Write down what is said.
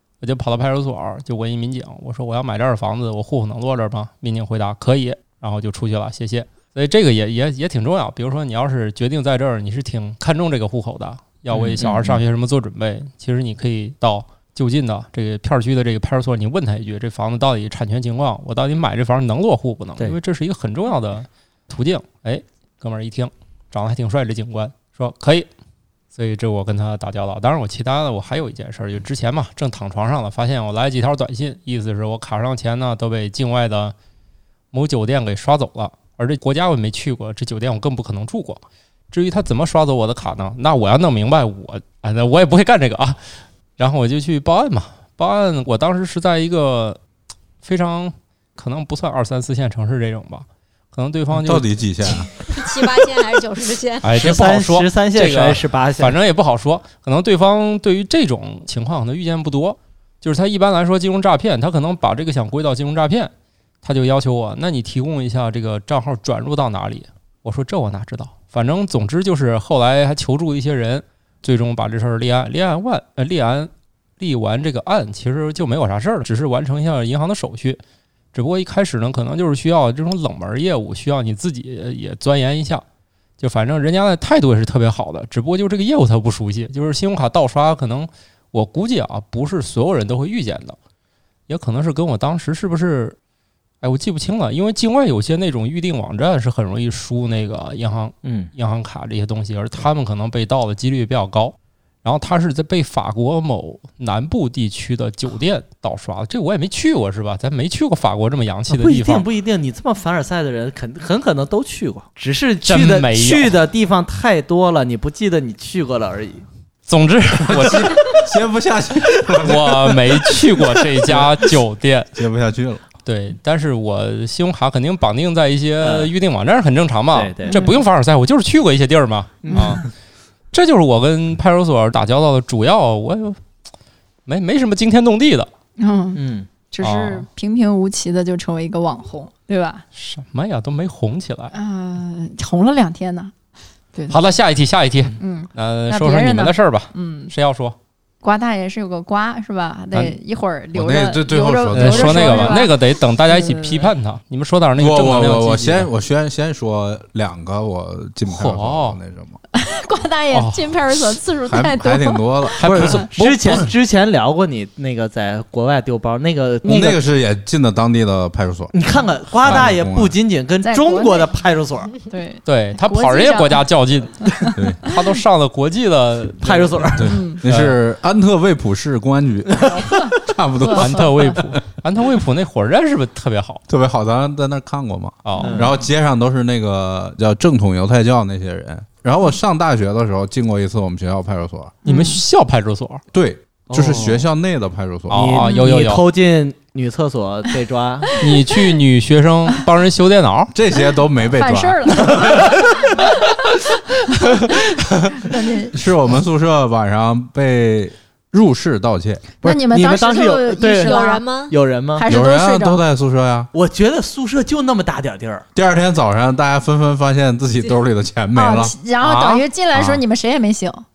我就跑到派出所，就问一民警，我说我要买这儿的房子，我户口能落这儿吗？民警回答可以，然后就出去了，谢谢。所以这个也也也挺重要。比如说你要是决定在这儿，你是挺看重这个户口的，要为小孩上学什么做准备，其实你可以到就近的这个片儿区的这个派出所，你问他一句，这房子到底产权情况，我到底买这房能落户不能？对因为这是一个很重要的途径。哎，哥们儿一听，长得还挺帅，这警官说可以。所以这我跟他打交道，当然我其他的我还有一件事儿，就之前嘛，正躺床上了，发现我来几条短信，意思是我卡上钱呢都被境外的某酒店给刷走了，而这国家我也没去过，这酒店我更不可能住过。至于他怎么刷走我的卡呢？那我要弄明白我，哎，那我也不会干这个啊。然后我就去报案嘛，报案我当时是在一个嘖非常可能不算二三四线城市这种吧，可能对方就？到底几线啊？七八千还是九十千 哎，这十不好三说，十三这线个还是十八反线？正也不好说，可能对方对于这种情况可能遇见不多，就是他一般来说金融诈骗，他可能把这个想归到金融诈骗，他就要求我，那你提供一下这个账号转入到哪里？我说这我哪知道，反正总之就是后来还求助一些人，最终把这事儿立案，立案完，呃，立案立完这个案，其实就没有啥事儿了，只是完成一下银行的手续。只不过一开始呢，可能就是需要这种冷门业务，需要你自己也钻研一下。就反正人家的态度也是特别好的，只不过就这个业务他不熟悉，就是信用卡盗刷，可能我估计啊，不是所有人都会遇见的，也可能是跟我当时是不是，哎，我记不清了，因为境外有些那种预订网站是很容易输那个银行嗯，银行卡这些东西，而他们可能被盗的几率比较高。然后他是在被法国某南部地区的酒店盗刷的，这我也没去过是吧？咱没去过法国这么洋气的啊不地一方定，，不一定。你这么凡尔赛的人，肯很可能都去过，只是真去的没有去的地方太多了，你不记得你去过了而已。总之我是 接不下去，我没去过这家酒店。接不下去了。对，但是我信用卡肯定绑定在一些嗯预订网站，很正常嘛。对对啊这不用凡尔赛，我就是去过一些地儿嘛。嗯啊，这就是我跟派出所打交道的主要，我也没没什么惊天动地的。嗯，嗯，只是哦平平无奇的就成为一个网红，对吧？什么呀，都没红起来。啊，红了两天呢。对，好了，下一题，下一题，嗯呃，那说说别人你们呢的事儿吧。嗯，谁要说？瓜大爷是有个瓜是吧？得一会儿留我着那最最后留着呃，说留着说那个是吧，嗯那个得等大家一起对对对批判他。你们说点那个我正能我量积极的。我我先我先先说两个我进派出所嚯那什么，瓜大爷哦进派出所次数还太多还挺了，多了，还不是是之前之前聊过你那个在国外丢包那嗯个那个，个是也进的当地的派出所，你看看瓜大爷不仅仅跟在国内中国的派出所对，对他国跑际人家上国家较劲， 对他都上了国际的派出所，嗯，那是安特卫普市公安 局，差不 多安特卫普，安特卫普那火车站是不是特别好特别好，咱在那儿看过嘛。啊？嗯然后街上都是那个叫正统犹太教那些人。然后我上大学的时候进过一次我们学校派出所，你们校派出所对，就是学校校内的派出所。，哦你有有你有偷进女厕所被抓，你去女学生帮人修电脑 这些都没被抓犯，事儿了。那你是我们宿舍晚上被入室盗窃，不那是你们你们当当时就有意对识有了人吗？有人吗？还是有都人啊睡着都了？在宿舍呀。我觉得宿舍就那么大点儿地儿，第二天早上，大家纷纷发现自己兜里的钱没了啊，然后等于进来的时候啊你们谁也没醒，